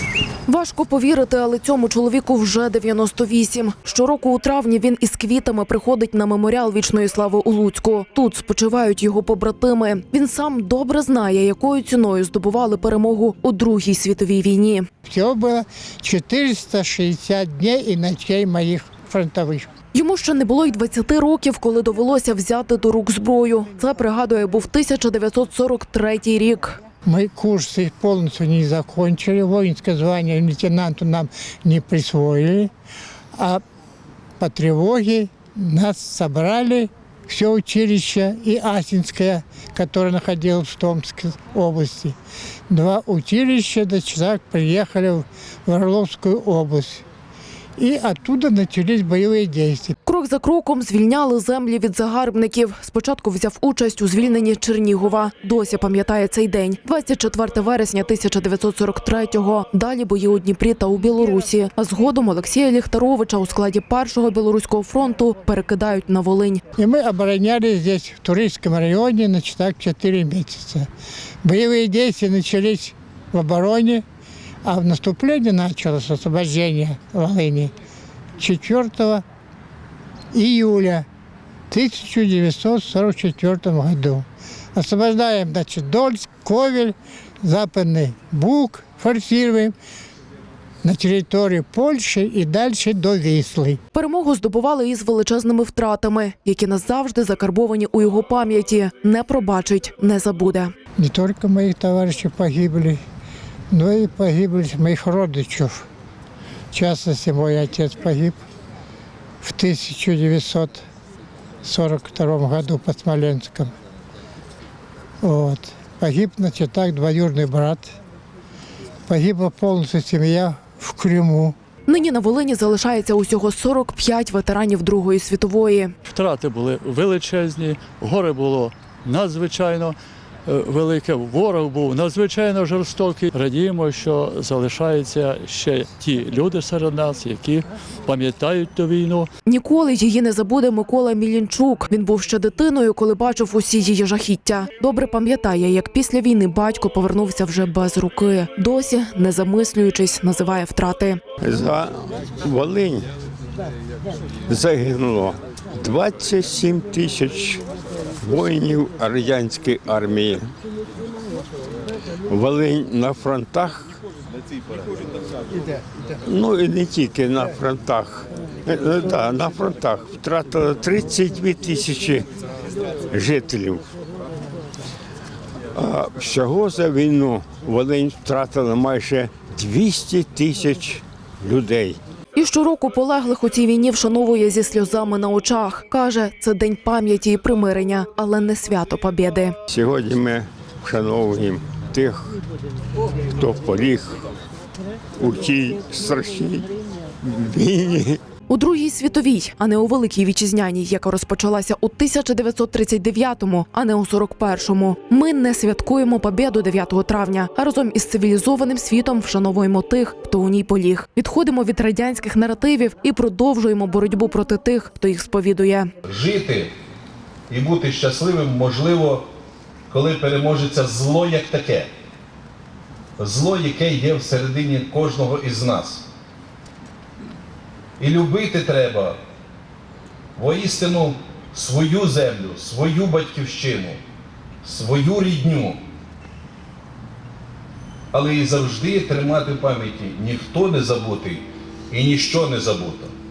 Важко повірити, але цьому чоловіку вже 98. Щороку у травні він із квітами приходить на меморіал вічної слави у Луцьку. Тут спочивають його побратими. Він сам добре знає, якою ціною здобували перемогу у Другій світовій війні. Всего было 460 дней и ночей моих фронтовых. Йому ще не було й 20 років, коли довелося взяти до рук зброю. Це пригадує, був 1943 рік. Мы курсы полностью не закончили, воинское звание лейтенанту нам не присвоили, а по тревоге нас собрали все училище и Асинское, которое находилось в Томской области. Два училища до человек приехали в Орловскую область. і оттуда почались бойові дії. Крок за кроком звільняли землі від загарбників. Спочатку взяв участь у звільненні Чернігова. Досі пам'ятає цей день, 24 вересня 1943-го. Далі бої у Дніпрі та у Білорусі. А згодом Олексія Ліхтаровича у складі першого білоруського фронту перекидають на Волинь. І ми обороняли тут, в туристському районі, на так 4 місяці. Бойові дії почались в обороні. А в наступление началось, освобождение Волыни, 4 июля 1944 году. Освобождаем значит, Дольск, Ковель, Западный Бук, форсируем, на території Польщі і далі до Вісли. Перемогу здобували із величезними втратами, які назавжди закарбовані у його пам'яті. Не пробачить, не забуде. Не тільки моїх товаришів погибли, но и погибли моих родичей. В частности, мой отец погиб в 1942 году под Смоленском. Вот. Погиб, значит, так, двоюродный брат. Погибла полностью семья в Крыму. Нині на Волині залишається усього 45 ветеранів Другої світової. Втрати були величезні, горе було надзвичайно велике, ворог був надзвичайно жорстокий. Радіємо, що залишаються ще ті люди серед нас, які пам'ятають ту війну. Ніколи її не забуде Микола Мілінчук. Він був ще дитиною, коли бачив усі її жахіття. Добре пам'ятає, як після війни батько повернувся вже без руки. Досі, не замислюючись, називає втрати. За Волинь загинуло 27 тисяч воїнів радянської армії. Волинь на фронтах. Ну і не тільки на фронтах. Е, е, да, на фронтах втратили 32 тисячі жителів. А всього за війну Волинь втратила майже 200 тисяч людей. І щороку полеглих у цій війні вшановує зі сльозами на очах. Каже, це день пам'яті і примирення, але не свято Побєди. Сьогодні ми вшановуємо тих, хто поліг у тій страшній війні. У Другій світовій, а не у Великій Вітчизняній, яка розпочалася у 1939-му, а не у 41-му. Ми не святкуємо Побєду 9 травня, а разом із цивілізованим світом вшановуємо тих, хто у ній поліг. Відходимо від радянських наративів і продовжуємо боротьбу проти тих, хто їх сповідує. жити і бути щасливим можливо, коли переможеться зло як таке. Зло, яке є всередині кожного із нас. І любити треба воістину свою землю, свою батьківщину, свою рідню. Але і завжди тримати в пам'яті ніхто не забутий і ніщо не забуто.